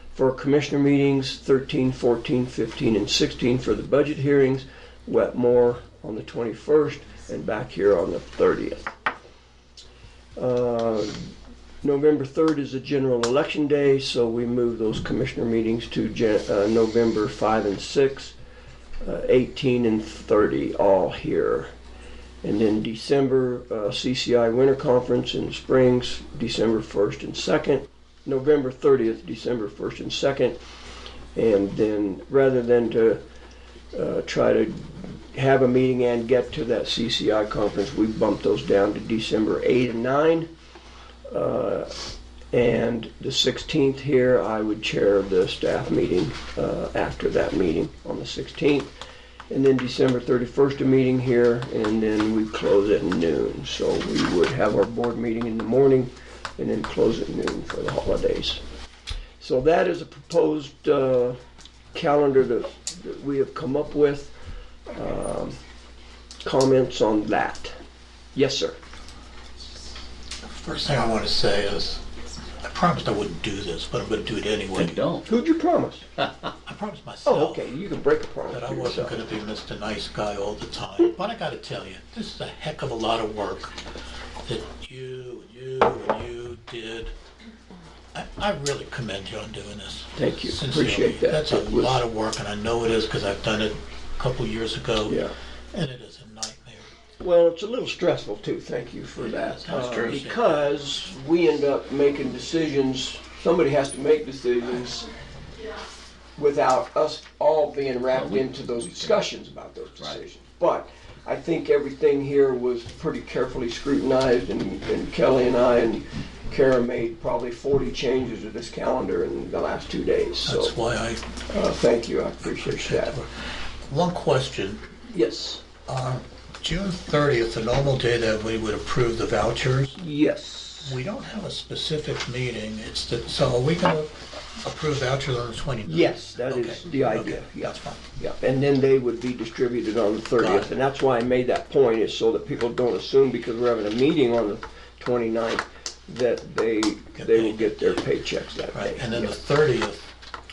for commissioner meetings, 13, 14, 15, and 16 for the budget hearings, Wetmore on the 21st, and back here on the 30th. Uh, November 3rd is a general election day, so we move those commissioner meetings to Jan- uh, November 5 and 6, uh, 18 and 30, all here. And then December, uh, CCI Winter Conference in Springs, December 1st and 2nd, November 30th, December 1st and 2nd. And then, rather than to uh, try to have a meeting and get to that CCI conference, we bumped those down to December 8 and 9. Uh, And the 16th here, I would chair the staff meeting uh, after that meeting on the 16th. And then December 31st, a meeting here, and then we close at noon. So we would have our board meeting in the morning and then close at noon for the holidays. So that is a proposed uh, calendar that that we have come up with. Um, Comments on that? Yes, sir. First thing I want to say is, I promised I wouldn't do this, but I'm going to do it anyway. Then don't. Who'd you promise? I promised myself Oh, okay, you can break a promise that I to wasn't yourself. going to be Mr. Nice Guy all the time. But I got to tell you, this is a heck of a lot of work that you, you, and you did. I, I really commend you on doing this. Thank you. Sincerely. Appreciate that. That's a It was- lot of work, and I know it is because I've done it a couple years ago. Yeah. And it is a nightmare. Well, it's a little stressful too, thank you for that. That's Uh, true. Because we end up making decisions, somebody has to make decisions without us all being wrapped Well, we- into those discussions about those decisions. But I think everything here was pretty carefully scrutinized and and Kelly and I and Kara made probably 40 changes to this calendar in the last two days. So, That's why I uh, thank you, I appreciate appreciate that. the work. One question. Yes, Uh, June 30th, the normal day that we would approve the vouchers, yes. we don't have a specific meeting, it's the, so are we gonna approve vouchers on the 29th? Yes, that is Okay, the idea. okay, Yeah. That's fine. Yep, and then they would be distributed on the thirtieth, and that's why I made that point, is so that people don't assume because we're having a meeting on the 29th that they, they will get their paychecks that Right, day. and then the 30th,